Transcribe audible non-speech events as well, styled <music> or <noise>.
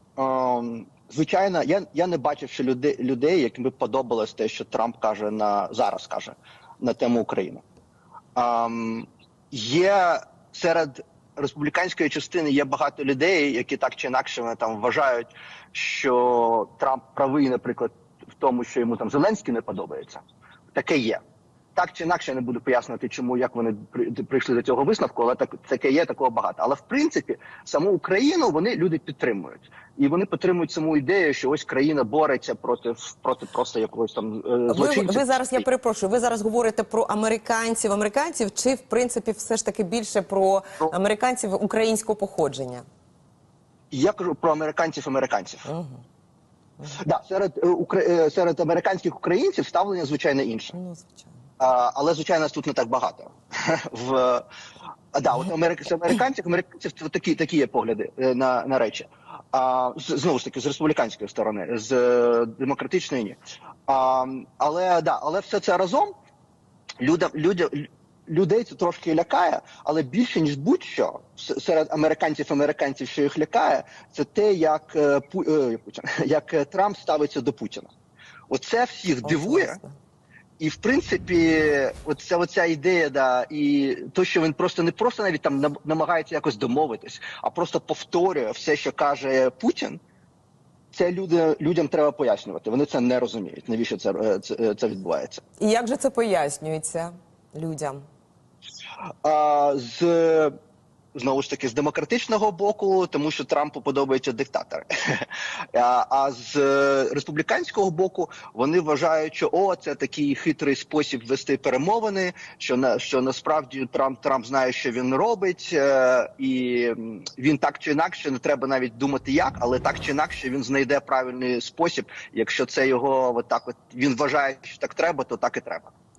ем, звичайно, я, я не бачив ще людей, людей, яким би подобалось те, що Трамп каже на зараз каже на тему України. Ем, є серед республіканської частини є багато людей, які так чи інакше вони там вважають, що Трамп правий, наприклад, в тому, що йому там Зеленський не подобається. Таке є. Так чи інакше я не буду пояснювати, чому як вони при- прийшли до цього висновку, але так таке є, такого багато. Але в принципі саму Україну вони люди підтримують, і вони підтримують саму ідею, що ось країна бореться проти проти просто якогось там е, Ви, ви зараз, я перепрошую, ви зараз говорите про американців, американців, чи в принципі все ж таки більше про Про- американців українського походження? Я кажу про американців американців. Да, серед е, е, серед американських українців ставлення звичайно інше. Ну, звичайно. Але звичайно тут не так багато. <laughs> В да, от американців, американців це такі, такі є погляди е, на, на речі. А, знову ж таки, з республіканської сторони, з е, демократичної ні. А, але да, але все це разом людям, людям, людей це трошки лякає, але більше ніж будь-що серед американців американців, що їх лякає, це те, як, е, як Трамп ставиться до Путіна. Оце всіх дивує. І в принципі, оця, оця ідея, да, і то, що він просто не просто навіть там намагається якось домовитись, а просто повторює все, що каже Путін. Це люди людям треба пояснювати. Вони це не розуміють. Навіщо це, е, це, е, це відбувається? І як же це пояснюється людям? А, з знову ж таки з демократичного боку, тому що Трампу подобаються диктатори. <laughs> а, а з е, республіканського боку вони вважають, що о, це такий хитрий спосіб вести перемовини. Що на що насправді Трамп Трамп знає, що він робить, е, і він так чи інакше не треба навіть думати, як, але так чи інакше він знайде правильний спосіб. Якщо це його от от він вважає, що так треба, то так і треба.